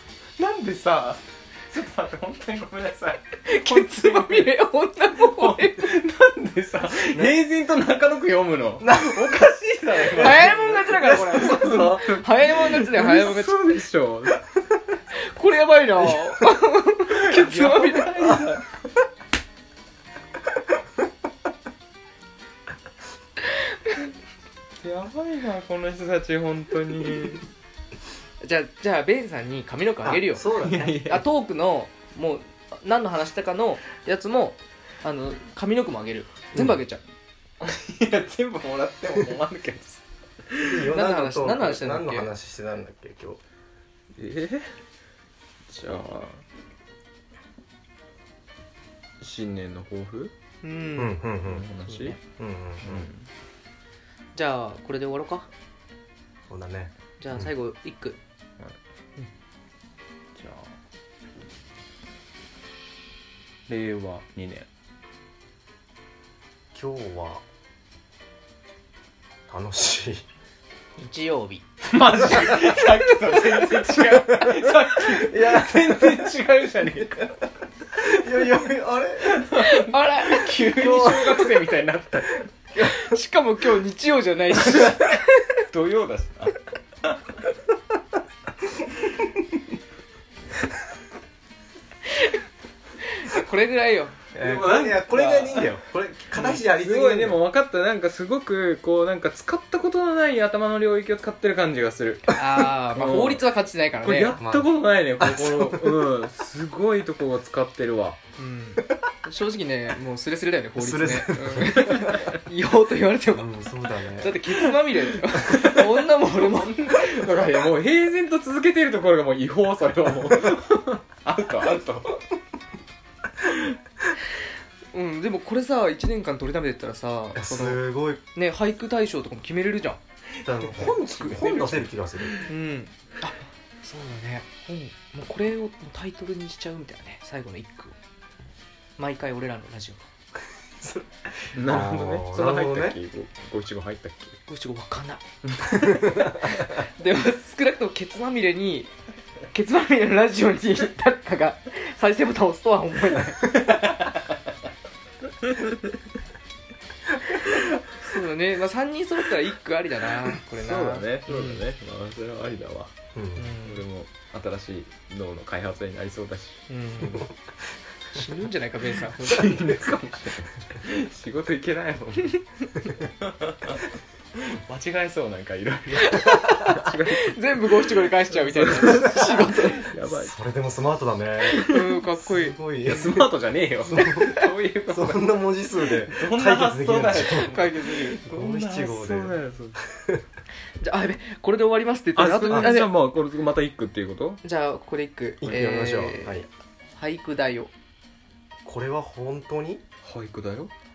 なんでさ、ちょっと待って、本当にごめんなさい。ケツまみれ女も俺もなんでさ、平然と中野区読むのなんおかしいだろ、早いもん勝ちだからこれ 早いもん勝ちだよ早いもん勝そうでしょ。ちこれやばいな ケツまみれ やばいな、この人たち、本当に。じゃあじゃあベンさんに髪の毛あげるよあそうだねいあ、トークのもう何の話したかのやつもあの髪の毛もあげる全部あげちゃう、いや、全部もらっても困るけどさ。いいよ何の話トーク何の話してんだっけ何の話してたんだっけ今日えじゃあ、新年の抱負うんうんうんのいい話ねうんうんうんじゃあこれで終わろうかそうだねじゃあ最後一句、じゃあ令和2年今日は楽しい日曜日マジ さっきと全然違うさっきいや全然違うじゃねえかいやいやあれあれ 急に小学生みたいになったしかも今日日曜じゃないし土曜だしな これぐらいよえでもなんー、かいやこれがいいんだよこれ形じゃありすぎすなごいいんだでよも分かったなんかすごくこうなんか使ったことのない頭の領域を使ってる感じがするああまあうん法律は勝ちないからこれやねったことないねここのうんすごいとこを使ってるわうん正直ねもうスレスレだよね法律スレねスうん 言おうと言われてもうんそうだねだってケツまみれだよ 女も俺もだ からいやもう平然と続けてるところがもう違法それは もうアウトアウトうんでもこれさ1年間取りためてったらさいやそのすごいね俳句大賞とかも決めれるじゃんだね本作本出せる気がするうんあそうだね本もうこれをもうタイトルにしちゃうみたいなね最後の一句を毎回俺らのラジオがなるほどあねーその入ったなっけごご一語入ったっけ五七五わかんない でも少なくともケツまみれにケツまみれのラジオにタッカが再生ボタンを押すとは思えないそうだね、まあ、3人揃ったら一句ありだなこれなそうだねうそうんだねまあそれはありだわうん俺も新しい脳の開発になりそうだし うん、うん、死ぬんじゃないかベンさん本当にいいねかもしれない仕事行けない もん間違えそうなんかいろいろ間違全部五七五で返しちゃうみたいな仕事え やばいそれでもスマートだねうんかっこいすいごいいやスマートじゃねえよそそうういうことそんな文字数でどんな解決で発きる想んでだしよ解決できるこの七号でどんな発想だよそれじゃああやべこれで終わりますって言っあたらそ後うでああじじゃゃあまあこれまた一句っていうことあじゃあここで一句ょう行きましょうえーはい俳句だよこれは本当に俳句だよ